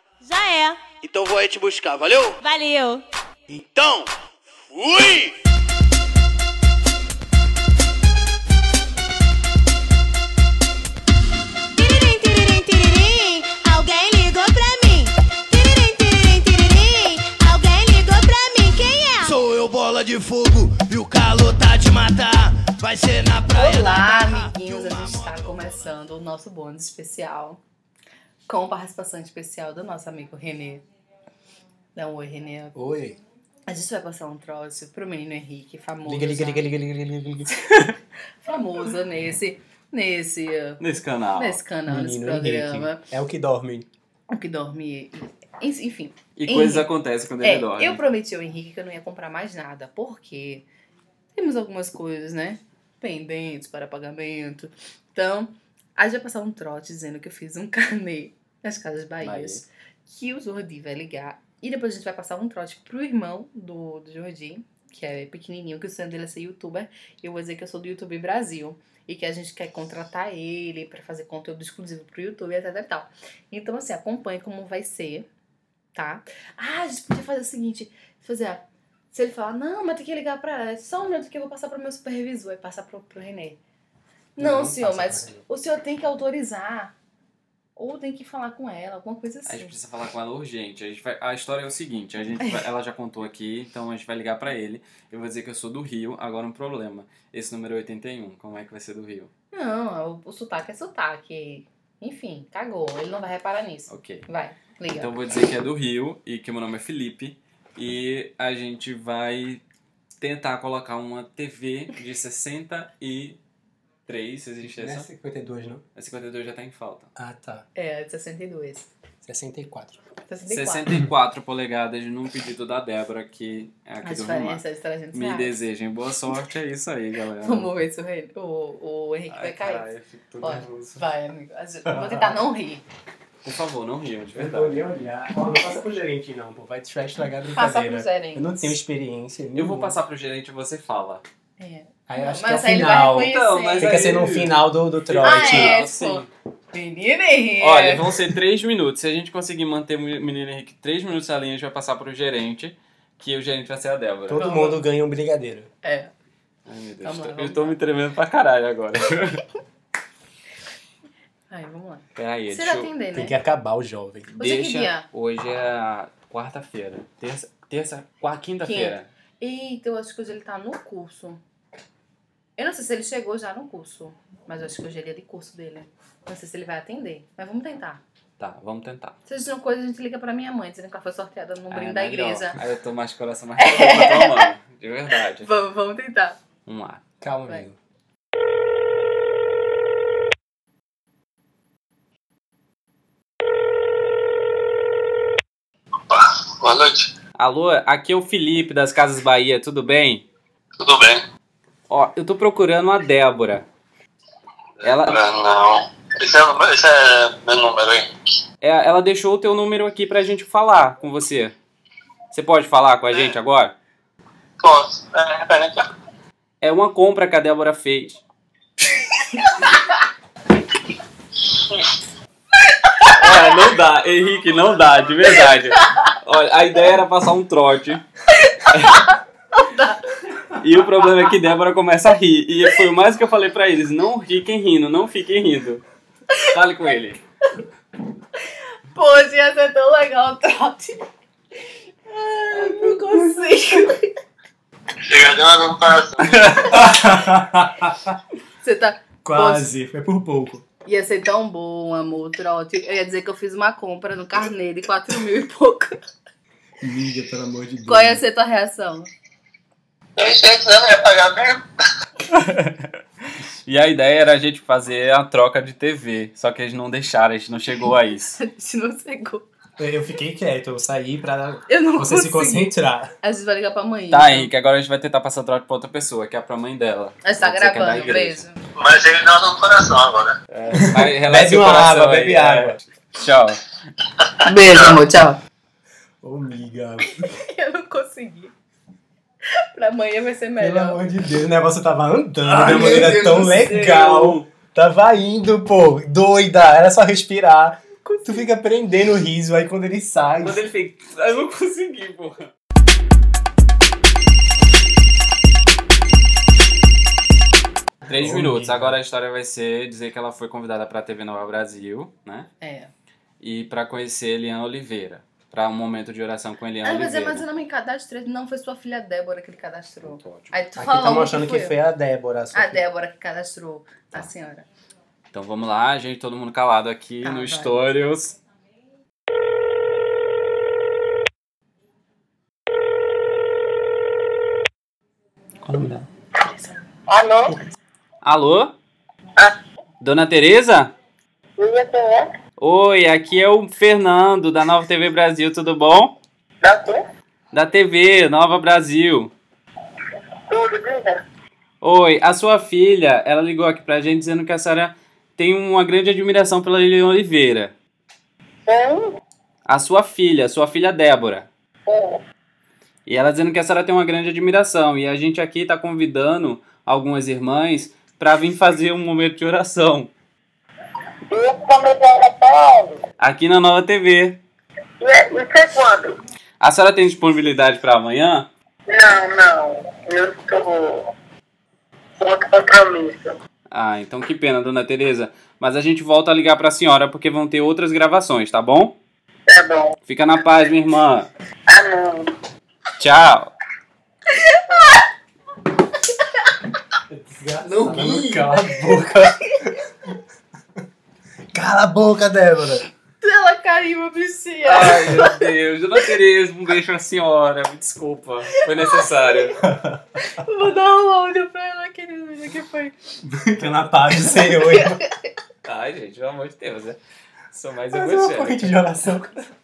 Já é. Então vou aí te buscar, valeu? Valeu. Então, fui! Tiririm, tiririm, tiririm, alguém ligou pra mim. Tiririm, tiririm, tiririm, alguém ligou pra mim. Quem é? Sou eu, bola de fogo, e o calor tá te matar. Vai ser na praia. Olá, amiguinhos! A gente está começando o nosso bônus especial com participação especial do nosso amigo Renê. Dá um oi, Renê. Oi. A gente vai passar um troço pro menino Henrique, famoso. Liga, liga, liga, liga, liga, liga, liga. Famoso nesse, nesse, nesse canal. nesse canal, nesse Ah, Menino programa. Henrique. É o que dorme. O que dorme. Enfim. E Henrique. coisas acontecem quando É, ele dorme. eu prometi ao Henrique que eu não ia comprar mais nada, porque temos algumas coisas, né? Pendentes para pagamento. Então, a gente vai passar um trote dizendo que eu fiz um carnê nas Casas Bahias, que o Jordi vai ligar. E depois a gente vai passar um trote pro irmão do, do Jordi, que é pequenininho, que o sonho dele é ser youtuber. E eu vou dizer que eu sou do YouTube Brasil. E que a gente quer contratar ele para fazer conteúdo exclusivo pro YouTube, etc e tal. Então, assim, acompanhe como vai ser, tá? Ah, a gente podia fazer o seguinte: fazer, ah, se ele falar, não, mas tem que ligar pra ela, é só um minuto que eu vou passar pro meu supervisor e passar pro, pro René. Não, Não, senhor, passa pro mas René. o senhor tem que autorizar. Ou tem que falar com ela, alguma coisa A gente assim. precisa falar com ela urgente. A, gente vai- a história é o seguinte: a gente vai- ela já contou aqui, então a gente vai ligar pra ele. Eu vou dizer que eu sou do Rio, agora um problema. Esse número é 81, como é que vai ser do Rio? Não, o, o sotaque é sotaque. Enfim, cagou. Ele não vai reparar nisso. Ok. Vai, liga. Então eu vou dizer que é do Rio e que meu nome é Felipe. E a gente vai tentar colocar uma TV de 63, existe Não é essa? 52, não? A 52 já tá em falta. Ah, tá. É, de 62. 64. 64. 64 polegadas num pedido da Débora, que é A aqui do Rio Mar. diferença é de 300 Me reais. desejem boa sorte, é isso aí, galera. Vamos ver se o, René- o, o Henrique vai cair. Olha, é vai, amigo. A gente- eu Vou tentar não rir. Por favor, não riam, de Eu não vou verdade. nem olhar. Ó, Não passa pro gerente, não, pô. Vai te vai estragar a brincadeira. Passar pro gerente. Eu não tenho experiência. Eu vou nenhuma. passar pro gerente e você fala. É. Aí eu acho Mas que é aí o ele final. vai reconhecer. Então, mas- Fica assim. sendo o final do, do trote. Ah, é, tipo- Sim. Menina Henrique. Olha, vão ser três minutos. Se a gente conseguir manter o menino Henrique três minutos na linha, a gente vai passar pro gerente, que o gerente vai ser a Débora. Todo mundo ganha um brigadeiro. É. Ai, meu Deus, Vamos lá, tô- Tá vamos eu tô lá. me tremendo pra caralho agora. Aí, vamos lá. Peraí, Você deixa já eu... tem ideia, Tem né? que acabar o jovem. Hoje é que dia? Deixa... Hoje é a quarta-feira. Terça... Terça... qua- Quinta-feira. Eita, eu acho que hoje ele tá no curso. Eu não sei se ele chegou já no curso, mas eu acho que hoje ele é de curso dele. Não sei se ele vai atender, mas vamos tentar. Tá, vamos tentar. Se vocês coisa, a gente liga pra minha mãe, dizendo que ela foi sorteada Ah, no brinde É, da melhor. igreja. Aí eu tô mais coração mais pra tomar. De verdade. Vamos, vamos tentar. Vamos lá. Calma, Vai. amigo. Boa noite, Alô, aqui é o Felipe das Casas Bahia, tudo bem? tudo bem? Ó, eu tô procurando a Débora. Ela, Ah, Não, esse é, esse é meu número aí. é- ela deixou o teu número aqui pra gente falar com você. Você pode falar com a gente agora? Posso? É referente a É uma compra que a Débora fez. Olha, não dá, Henrique, não dá, de verdade. Olha, a ideia era passar um trote. E o problema é que Débora começa a rir. E foi mais o que eu falei pra eles: não fiquem rindo, não fiquem rindo. Fale com ele. Poxa, ia ser tão legal o trote. Ai, não consigo. Chega de uma no coração. Você tá. Quase. Foi por pouco. Ia ser tão bom, amor, o trote. Eu ia dizer que eu fiz uma compra no carnê de 4 mil e pouco. Liga, pelo amor de Deus. Qual é ia ser tua reação? Eu achei que você né? não ia pagar mesmo. E a ideia era a gente fazer a troca de TV. Só que eles não deixaram, a gente não chegou a isso. A gente não chegou. Eu fiquei quieto. Eu saí pra Eu não você se consegui. concentrar. A gente vai ligar pra mãe. Tá, Henrique, agora a gente vai tentar passar trote pra outra pessoa, que é pra mãe dela. A gente tá Vou dizer que é da gravando, igreja. É, beijo. Mas chega de uma no coração agora. Vai, relaxa Bebe o uma coração água, aí, bebe é. água. Tchau. Beijo, amor, tchau. Ô, miga. Eu não consegui. Pra amanhã vai ser Pelo melhor. amor de Deus, o negócio tava andando de Ai, uma meu maneira Deus tão do legal. Tava indo, pô, doida, era só respirar. Tu fica prendendo o riso, aí quando ele sai. Quando ele fez. Eu não consegui, porra. Três Horrível. minutos. Agora a história vai ser dizer que ela foi convidada pra TV Nova Brasil, né? É. E pra conhecer Eliane Oliveira. Pra um momento de oração com Eliane Ah, mas, é, Oliveira. mas eu não me cadastrei. Não, foi sua filha Débora que ele cadastrou. Muito ótimo. Aí tu Aqui falou tá mostrando que que foi foi a Débora. só a que- Débora que cadastrou a senhora. Então vamos lá, gente, todo mundo calado aqui Tá, no vai. Stories. Qual o nome dela? Alô? Alô? Dona Tereza? Liga quem é? Oi, aqui é o Fernando da Nova TV Brasil, tudo bom? Da quê? Da TV Nova Brasil. Tudo, diga. Oi, a sua filha, ela ligou aqui pra gente dizendo que a senhora tem uma grande admiração pela Lilian Oliveira. Quem? A sua filha, sua filha Débora. Quem? E ela dizendo que a senhora tem uma grande admiração. E a gente aqui tá convidando algumas irmãs pra vir fazer um momento de oração. E esse comitê era pra onde? Aqui na Nova TV. E é- Isso é quando? A senhora tem disponibilidade pra amanhã? Não, não. Eu estou com outro compromisso. Ah, então que pena, dona Tereza. Mas a gente volta a ligar pra senhora porque vão ter outras gravações, tá bom? Tá bom. Fica na paz, minha irmã. Ah, não. Tchau. Não, cala a boca. cala a boca, Débora. Ela caiu, a bichinha. Ai, meu Deus. Dona Tereza, um beijo pra senhora. Me desculpa. Foi necessário. Vou dar um áudio pra ela, querida. Que foi? Fica na paz do Senhor. Ai, gente, pelo amor de Deus. né? Sou mais Mas é uma corrente de oração.